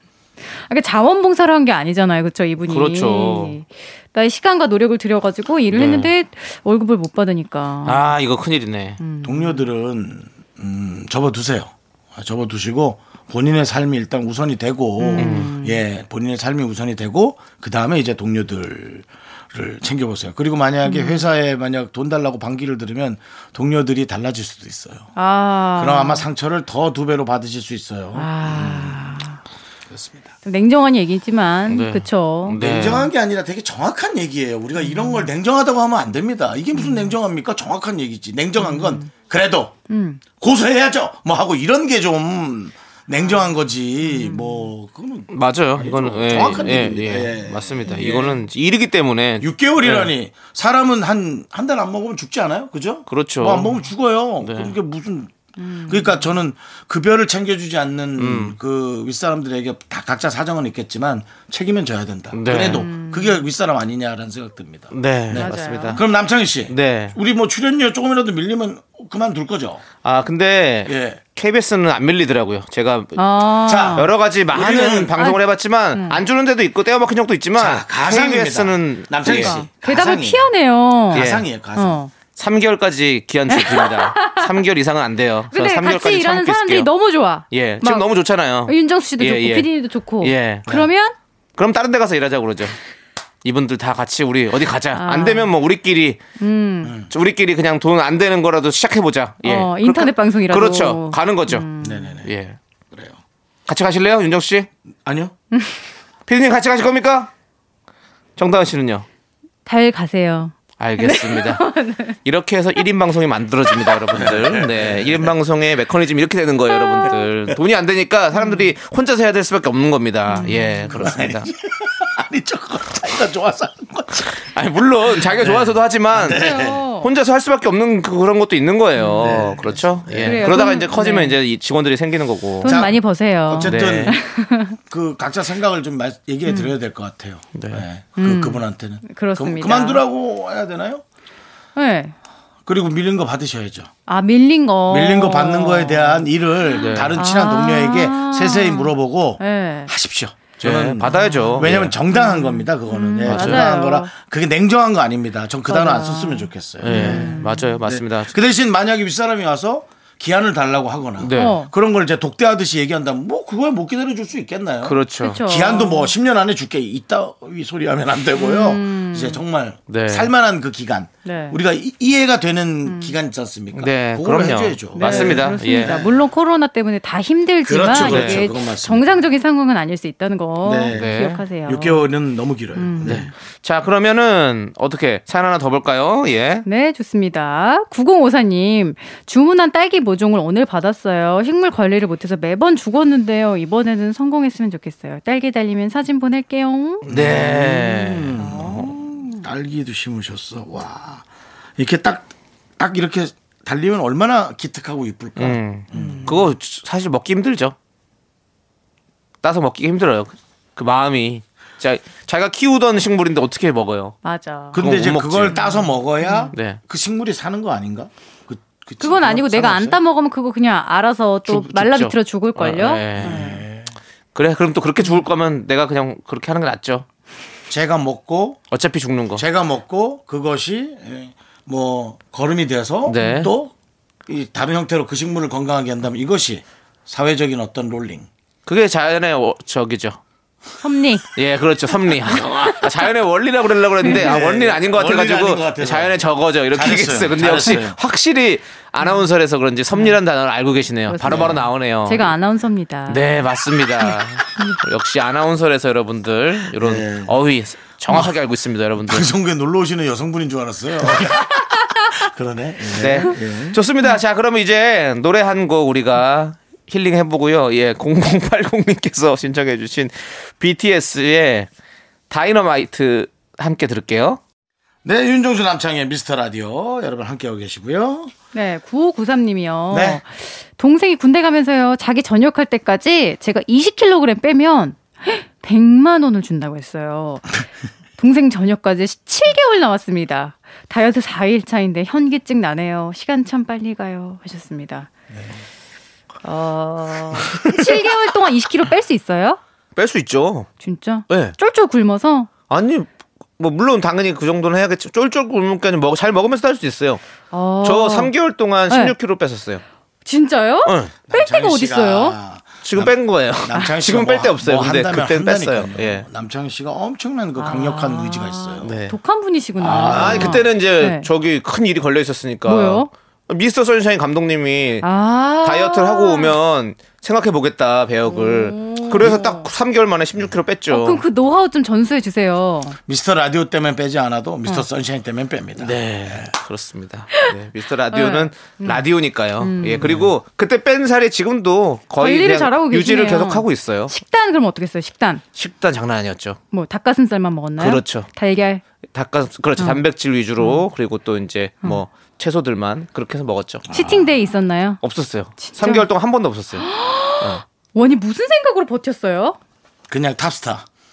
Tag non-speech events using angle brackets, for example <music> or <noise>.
이게 아, 그러니까 자원봉사를 한 게 아니잖아요, 그렇죠, 이분이. 그렇죠. 나의 시간과 노력을 들여가지고 일을 네. 했는데 월급을 못 받으니까. 아, 이거 음. 큰일이네. 동료들은 음, 접어두세요. 아, 접어두시고 본인의 삶이 일단 우선이 되고 예 본인의 삶이 우선이 되고 그 다음에 이제 동료들을 챙겨보세요. 그리고 만약에 회사에 만약 돈 달라고 반기를 들으면 동료들이 달라질 수도 있어요. 아. 그럼 아마 상처를 더 두 배로 받으실 수 있어요. 아. 음, 그렇습니다. 음. 냉정한 얘기지만 네. 그렇죠. 네. 음. 냉정한 게 아니라 되게 정확한 얘기예요. 우리가 이런 걸 냉정하다고 하면 안 됩니다. 이게 무슨 냉정합니까? 정확한 얘기지. 냉정한 음. 건 그래도 고소해야죠. 뭐 하고 이런 게 좀 아. 냉정한 거지. 음. 뭐 그거는 맞아요. 이거는 예, 정확한 예, 얘기입니다. 예. 예. 맞습니다. 이거는 일이기 때문에 6개월이라니 사람은 한 한 달 안 먹으면 죽지 않아요? 그죠? 네. 그렇죠. 뭐 안 먹으면 죽어요. 네. 그게 무슨 그러니까 저는 급여를 챙겨주지 않는 음. 그 윗사람들에게 다 각자 사정은 있겠지만 책임은 져야 된다. 네. 그래도 그게 윗사람 아니냐라는 생각 듭니다. 네, 맞아요. 맞습니다. 그럼 남창희 씨, 네. 우리 뭐 출연료 조금이라도 밀리면 그만둘 거죠. 아 근데 예. KBS는 안 밀리더라고요. 제가 아, 음. 자, 여러 가지 많은 우리는- 방송을 해봤지만 안 주는 데도 있고 떼어먹힌 적도 있지만 가상입니다. KBS는 남창희 씨, 그러니까 대답을 가상이에요. 피하네요. 예. 가상이에요, 가상. 어. 3개월까지 기한 드립니다. 3개월 이상은 안 돼요. 근데 같이 일하는 사람들이 너무 좋아. 예, 지금 막 너무 좋잖아요. 윤정수 씨도 예, 좋고 예. 피디님도 좋고. 네. 예. 그러면 그럼 다른 데 가서 일하자 고 그러죠. 이분들 다 같이 우리 어디 가자. 아. 안 되면 뭐 우리끼리 우리끼리 그냥 돈 안 되는 거라도 시작해 보자. 예. 음. 어, 인터넷 방송이라도. 음. 그렇죠. 가는 거죠. 네네네. 예. 그래요. 같이 가실래요, 윤정 씨? 아니요. <laughs> 피디님 같이 가실 겁니까? 정다은 씨는요? 잘 가세요. <laughs> 알겠습니다. 네. 이렇게 해서 1인 방송이 만들어집니다, <laughs> 여러분들. 네. 1인 방송의 메커니즘 이렇게 되는 거예요, 여러분들. 돈이 안 되니까 사람들이 혼자서 해야 될 수밖에 없는 겁니다. 음, 예, 그렇습니다. 아니 저거 자기가 좋아서 하는 거지. 아니, 물론 자기가 좋아서도 하지만 그래요. 혼자서 할 수밖에 없는 그- 그런 것도 있는 거예요. 그렇죠? 예. 그래요. 그러다가 돈- 이제 커지면 네. 이제 이 직원들이 생기는 거고. 돈 자, 많이 버세요. 어쨌든 네. 그 각자 생각을 좀 말- 얘기해 드려야 될 것 같아요. 네. 그 그분한테는 음. 그렇습니다. 그, 만두라고 해야 되나요? 네. 그리고 밀린 거 받으셔야죠. 아 밀린 거. 밀린 거 받는 거에 대한 일을 다른 친한 아. 동료에게 세세히 물어보고 네. 하십시오. 저는 네. 저는 받아야죠. 예. 왜냐면 정당한 겁니다. 그거는 예, 정당한 음, 맞아요. 거라 그게 냉정한 거 아닙니다. 전 그 단어 안 썼으면 좋겠어요. 예. 예, 맞아요. 맞습니다. 그 대신 만약에 윗사람이 와서 기한을 달라고 하거나 네. 어. 그런 걸 이제 독대하듯이 얘기한다면 뭐 그거에 못 기다려 줄 수 있겠나요? 그렇죠. 그렇죠. 기한도 뭐 10년 안에 줄게 이따위 소리 하면 안 되고요. 이제 정말 네. 살만한 그 기간 음. 네. 음. 우리가 이- 이해가 되는 기간 있지 않습니까? 네, 그걸 그럼요. 해줘야죠. 네. 맞습니다. 그렇습니다. 예. 물론 코로나 때문에 다 힘들지만 그렇죠, 그렇죠. 이게 그건 맞습니다. 정상적인 상황은 아닐 수 있다는 거 네. 네. 기억하세요. 6개월은 너무 길어요. 음. 네. 자, 그러면은 어떻게 사연 하나 더 볼까요? 예. 네, 좋습니다. 9054님, 주문한 딸기 모종을 오늘 받았어요. 식물 관리를 못해서 매번 죽었는데요. 이번에는 성공했으면 좋겠어요. 딸기 달리면 사진 보낼게요. 네. 딸기도 심으셨어. 와 이렇게 딱 딱 이렇게 달리면 얼마나 기특하고 이쁠까. 음. 그거 사실 먹기 힘들죠. 따서 먹기 힘들어요. 그- 그 마음이. 자, 자기가 키우던 식물인데 어떻게 먹어요? 맞아. 그, 근데 그건 이제 못 먹지. 그걸 따서 먹어야 네. 그 식물이 사는 거 아닌가? 그, 그 건 친구가 아니고 내가 안 상관없어요? 따 먹으면 그거 그냥 알아서 또 죽- 말라 죽죠. 비틀어 죽을걸요? 네. 어, 예. 그래, 그럼 또 그렇게 죽을 거면 내가 그냥 그렇게 하는 게 낫죠. 제가 먹고 어차피 죽는 거. 제가 먹고 그것이 예, 뭐 거름이 돼서 네. 또 이 다른 형태로 그 식물을 건강하게 한다면 이것이 사회적인 어떤 네. 롤링. 그게 자연의 워- 저기죠. 섭리. 예, <laughs> 그렇죠. 섭리. 아, 자연의 원리라고 그러려고 그랬는데, 아, 원리는 아닌 것 원리는 같아가지고, 아닌 것 같아서. 자연의 저거죠. 이렇게 잘했어요. 얘기했어요. 근데 잘했어요. 역시, 확실히 아나운서라서 그런지 섭리란 단어를 알고 계시네요. 바로바로 나오네요. 어. 제가 아나운서입니다. 네, <laughs> 맞습니다. 역시 아나운서에서 여러분들, 이런 네. 어휘 정확하게 알고 있습니다, 여러분들. 방송국에 그 놀러 오시는 여성분인 줄 <laughs> 알았어요. 그러네. 예. 네. 좋습니다. 자, 그러면 이제 노래 한 곡 우리가 힐링 해보고요. 예, 0080님께서 <laughs> 신청해주신 BTS의 다이너마이트 함께 들을게요. 네, 윤종수 남창의 미스터 라디오 여러분 함께하고 계시고요. 네, 9593님이요. 네. 동생이 군대 가면서요. 자기 전역할 때까지 제가 20kg 빼면 100만 원을 준다고 했어요. 동생 전역까지 7개월 남았습니다. 다이어트 4일 차인데 현기증 나네요. 시간 참 빨리 가요. 하셨습니다. 네. 어, 7개월 동안 20kg 뺄 수 있어요? 뺄 수 있죠. 진짜? 네. 쫄쫄 굶어서? 아니 뭐 물론 당연히 그 정도는 해야겠지 쫄쫄 굶으니까 먹, 잘 먹으면서 할 수 있어요. 어, 저 네. 3개월 동안 네. 16kg 뺐었어요. 진짜요? 응. 뺄 데가 남창희 어딨어요? 씨가 지금 뺀 거예요. 남창희 씨가 지금 뺄 데 뭐 없어요. 뭐 근데 한다면 그때는 뺐어요. 한다니까요. 예. 남창희 씨가 엄청난 그 아. 강력한 의지가 있어요. 네. 독한 분이시구나. 아, 아니, 그때는 이제 네. 저기 큰 일이 걸려 있었으니까. 뭐요? 미스터 선샤인 감독님이 아. 예. 다이어트를 하고 오면 생각해 보겠다 배역을. 그래서 딱 3개월 만에 16kg 뺐죠. 음. 어, 그럼 그 노하우 좀 전수해 주세요. 미스터 라디오 때문에 빼지 않아도 미스터 선샤인 때문에 뺍니다. 네, 그렇습니다. 네, 미스터 라디오는 음. 라디오니까요. 예, 그리고 그때 뺀 살이 지금도 거의 관리를 그냥 잘하고 유지를 계시네요. 계속 하고 있어요. 식단 그럼 어떻게 했어요? 식단. 식단 장난 아니었죠. 뭐 닭가슴살만 먹었나요? 그렇죠. 달걀. 닭가 그렇죠 음. 단백질 위주로 그리고 또 이제 뭐 채소들만 그렇게 해서 먹었죠. 치팅데이 있었나요? 없었어요. 진짜? 3개월 동안 한 번도 없었어요. 원이 무슨 생각으로 버텼어요? 그냥 탑스타.